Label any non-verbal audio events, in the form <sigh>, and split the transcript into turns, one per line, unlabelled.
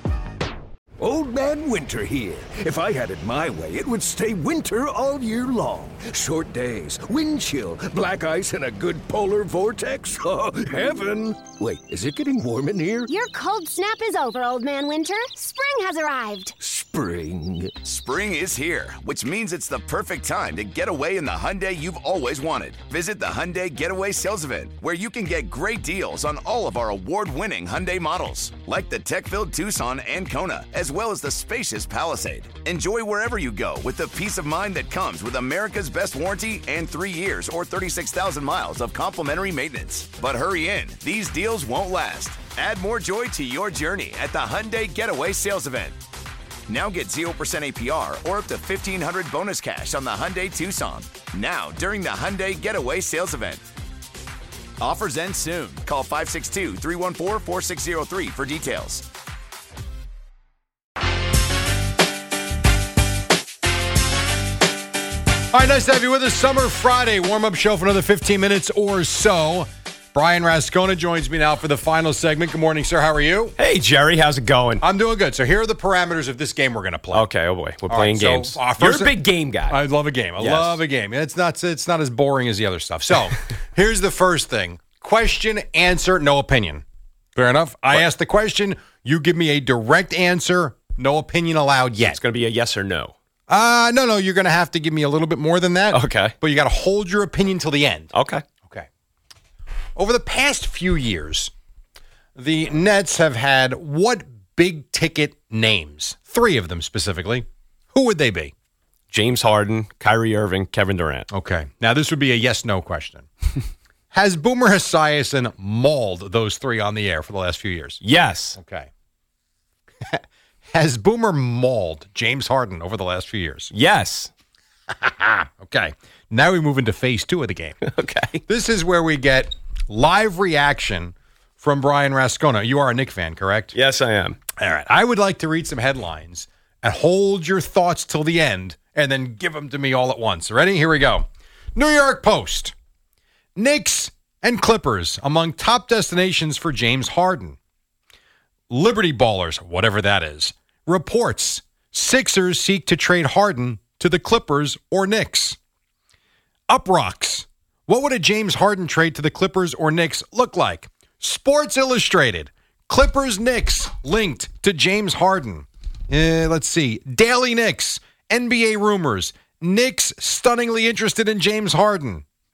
Old Man Winter here. If I had it my way, it would stay winter all year long. Short days, wind chill, black ice, and a good polar vortex. <laughs> Oh, heaven! Wait, is it getting warm in here?
Your cold snap is over, Old Man Winter. Spring has arrived.
Spring.
Spring is here, which means it's the perfect time to get away in the Hyundai you've always wanted. Visit the Hyundai Getaway Sales Event, where you can get great deals on all of our award-winning Hyundai models, like the tech-filled Tucson and Kona, as well as the spacious Palisade. Enjoy wherever you go with the peace of mind that comes with America's best warranty and three years or 36,000 miles of complimentary maintenance. But hurry in, these deals won't last. Add more joy to your journey at the Hyundai Getaway Sales Event. Now get 0% APR or up to 1500 bonus cash on the Hyundai Tucson. Now, during the Hyundai Getaway Sales Event. Offers end soon. Call 562 314 4603 for details.
All right, nice to have you with us. Summer Friday warm up show for another 15 minutes or so. Brian Rascona joins me now for the final segment. Good morning, sir. How are you?
Hey, Jerry, how's it going?
I'm doing good. So, here are the parameters of this game we're going to play.
Okay, oh boy, we're
All
playing
right, so,
games.
uh,
You're
first-
a big game guy.
I love a game. I
Yes.
love a game. It's not it's not as boring as the other stuff. So, here's the first thing: question, answer, no opinion. Fair enough. I ask the question, you give me a direct answer, no opinion allowed yet.
it's going to be a yes or no.
Uh no, no, you're going to have to give me a little bit more than that.
Okay.
But you got to hold your opinion till the end.
Okay.
Okay. Over the past few years, the Nets have had what big ticket names? Three of them specifically. Who would they be?
James Harden, Kyrie Irving, Kevin Durant.
Okay. Now, this would be a yes no
<laughs>
question. Has Boomer Esiason mauled those three on the air for the last few years?
Yes.
Okay. <laughs> Has Boomer mauled James Harden over the last few years?
Yes.
<laughs> Okay. Now we move into phase two of the game.
Okay.
<laughs> This is where we get live reaction from Brian Rascona. You are a Nick fan, correct?
Yes, I am.
All right. I would like to read some headlines and hold your thoughts till the end and then give them to me all at once. Ready? Here we go. New York Post. Knicks and Clippers among top destinations for James Harden. Liberty Ballers, whatever that is, reports Sixers seek to trade Harden to the Clippers or Knicks. Uprocks. What would a James Harden trade to the Clippers or Knicks look like? Sports Illustrated. Clippers Knicks linked to James Harden. Eh, let's see. Daily Knicks. NBA rumors. Knicks stunningly interested in James Harden.